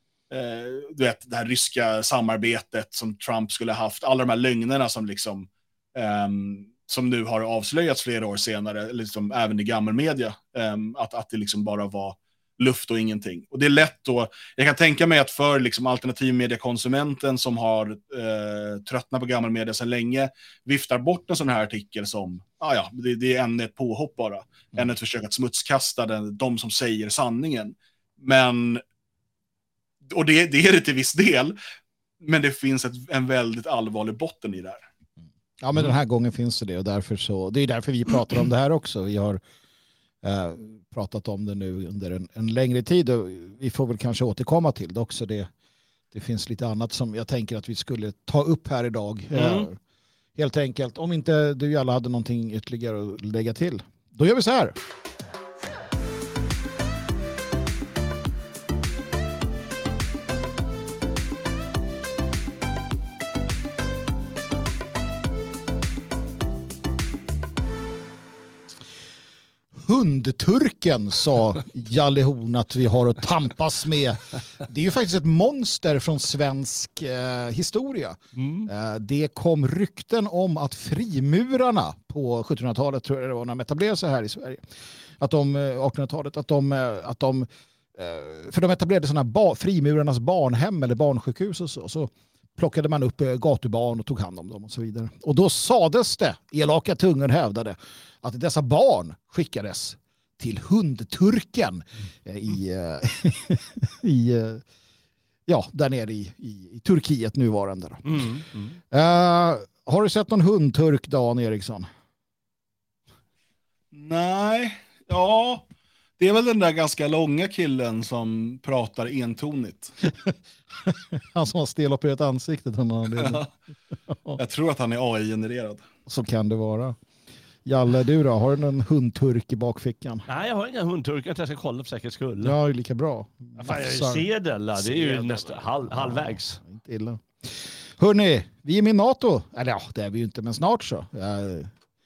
eh, du vet, det här ryska samarbetet som Trump skulle ha haft, alla de här lögnerna som liksom um, som nu har avslöjats flera år senare, liksom även i gammelmedia, um, att, att det liksom bara var luft och ingenting. Och det är lätt då, jag kan tänka mig att för liksom alternativmediekonsumenten som har eh, tröttnat på gammal media sedan länge, viftar bort en sån här artikel som, ah ja, det, det är än ett påhopp bara, mm. än ett försök att smutskasta den, de som säger sanningen. Men, och det, det är det till viss del, men det finns ett, en väldigt allvarlig botten i det här. Ja, men den här gången finns det det och därför så, det är därför vi pratar om det här också. Vi har eh, pratat om det nu under en, en, längre tid och vi får väl kanske återkomma till det också. Det, det finns lite annat som jag tänker att vi skulle ta upp här idag. Mm. Eh, helt enkelt, om inte du alla hade någonting ytterligare att lägga till Då gör vi så här. Hundturken sa Jalle Horn att vi har att tampas med. Det är ju faktiskt ett monster från svensk eh, historia. Mm. Eh, det kom rykten om att frimurarna på 1700-talet, tror jag det var, när de etablerade sig här i Sverige, att de, 1800-talet, eh, att de, eh, att de eh, för de etablerade sådana ba, frimurarnas barnhem eller barnsjukhus och så. så plockade man upp gatubarn och tog hand om dem och så vidare. Och då sades det, elaka tungor hävdade, att dessa barn skickades till hundturken mm. i, eh, i eh, ja, där nere i, i, i Turkiet nuvarande. Mm, mm. Uh, har du sett någon hundturk, Dan Eriksson? Nej, ja, det är väl den där ganska långa killen som pratar entonigt. han som har stelopererat ansiktet. Jag tror att han är AI-genererad. Så kan det vara. Jalle, du då? Har du någon hundturk i bakfickan? Nej, jag har inga hundturkar. Jag ska kolla för säkerhets skull. Ja, lika bra. Fan, jag är sedel, det är ju nästan halv, halvvägs. Ja, inte illa. Hörni, vi är med i NATO. Eller ja, det är vi ju inte, men snart så. Jag,